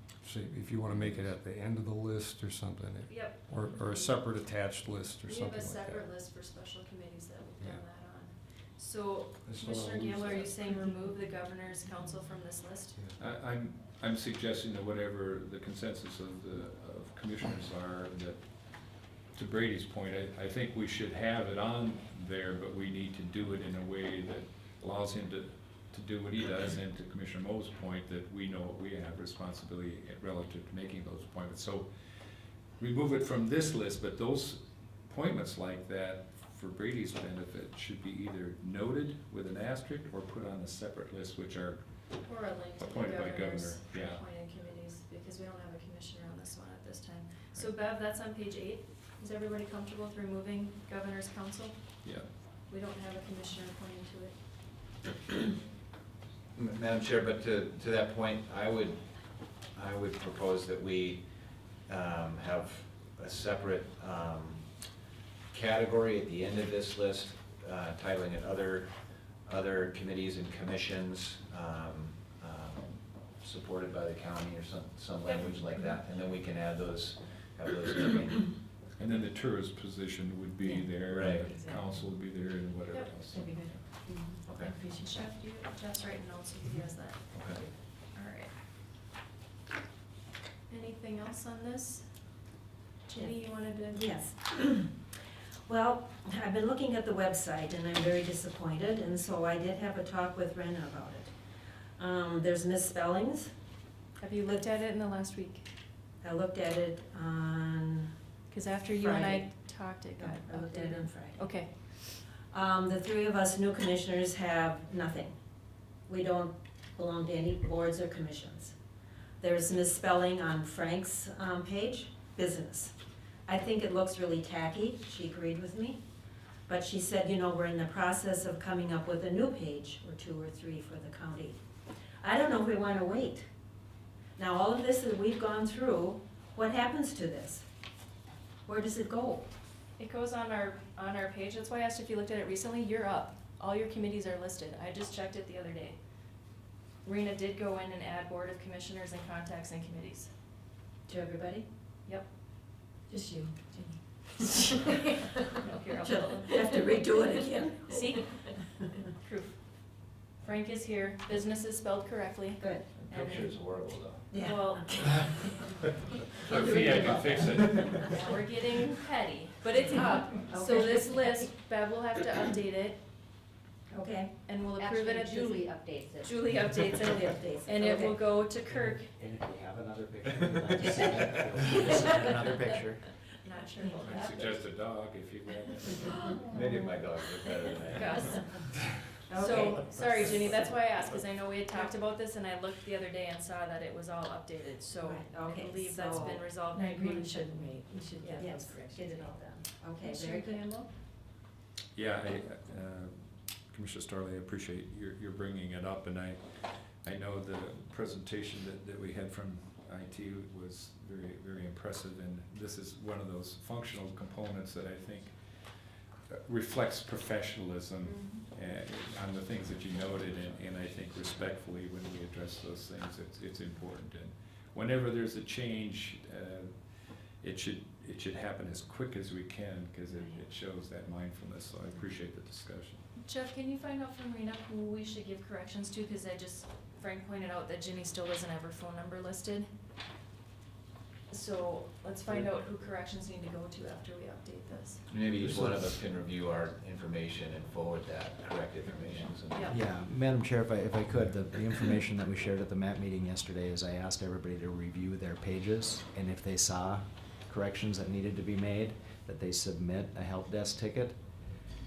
see, if you wanna make it at the end of the list or something, Yep, or, or a separate attached list or we have something a like that. separate list for special committees that we've done Yeah. that on. So Let's not Commissioner lose Gamble, are you that. saying remove the governor's council from this list? Yeah. I, I'm, I'm suggesting that whatever the consensus of the, of commissioners are, that, to Brady's point, I, I think we should have it on there, but we need to do it in a way that allows him to, to do what he does, and to Commissioner Mo's point, that we know what we have responsibility relative to making those appointments, so remove it from this list, but those appointments like that, for Brady's benefit, should be either noted with an asterisk or put on a separate list, which are Or a link to the Appointed by governor's governor, yeah. appointed committees, because we don't have a commissioner on this one at this time. So Bev, that's on page eight. Is everybody comfortable with removing governor's council? Yeah, We don't have a commissioner appointed to it. Ma- Madam Chair, but to, to that point, I would, I would propose that we um, have a separate um, category at the end of this list, uh, titling it other, other committees and commissions um, um, supported by the county or some, some language like that. And then we can add those, have those named. and then the tourist position would be Yeah. there, and the Right. council would be there, and whatever Yep. else. That'd be good. Okay. Jeff, do you, Jeff's writing notes, if he has that. Okay. All right. Anything else on this? Jenny, you wanted to? Yes. Well, I've been looking at the website and I'm very disappointed, and so I did have a talk with Rena about it. Um, there's misspellings. Have you looked at it in the last week? I looked at it on, Cause after you and I Friday. talked, it got I looked at it updated. on Friday. Okay, Um, the three of us new commissioners have nothing. We don't belong to any boards or commissions. There's misspelling on Frank's, um, page, business. I think it looks really tacky, she agreed with me. But she said, you know, we're in the process of coming up with a new page, or two or three for the county. I don't know if we wanna wait. Now, all of this that we've gone through, what happens to this? Where does it go? it goes on our, on our page, that's why I asked if you looked at it recently, you're up, all your committees are listed, I just checked it the other day. Rena did go in and add board of commissioners and contacts and committees, To everybody? yep. Just you, Jenny. Here, I'll- She'll have to redo it again. See? Proof. Frank is here, business is spelled correctly. Good. The Picture is horrible, though. Yeah. Well, So Fee, I can fix it. now we're getting petty, but it's up, so Okay. this list, Bev will have to update it, Okay. and we'll approve it Actually, at this. Julie updates it. Julie updates Julie it, updates it, and it will okay. go to Kirk. And if you have another picture, let's just send another picture. Not sure. he'll I suggest a dog if you want. Maybe my dog looked better than I. Gus. Okay. So, sorry Ginny, that's why I asked, cause I know we had talked about this, and I looked the other day and saw that it was all updated, so Right, I okay, believe that's so- been resolved. And I agree, we shouldn't wait, we should get Yes, those corrections. get it all done. Okay, Commissioner very good. Campbell? Yeah, I, uh, Commissioner Starley, I appreciate your, your bringing it up, and I, I know the presentation that, that we had from IT was very, very impressive, and this is one of those functional components that I think uh, reflects professionalism uh, on the things that you noted, and, and I think respectfully, when we address those things, it's, it's important. And whenever there's a change, uh, it should, it should happen as quick as we can, because it, it shows that mindfulness, so I appreciate the discussion. Jeff, can you find out from Rena who we should give corrections to, cause I just, Frank pointed out that Ginny still doesn't have her phone number listed. So, let's find out who corrections need to go to after we update this. Maybe each one of us can review our information and forward that correct information. so- Yeah. Yeah, Madam Chair, if I, if I could, the, the information that we shared at the MAP meeting yesterday is I asked everybody to review their pages, and if they saw corrections that needed to be made, that they submit a help desk ticket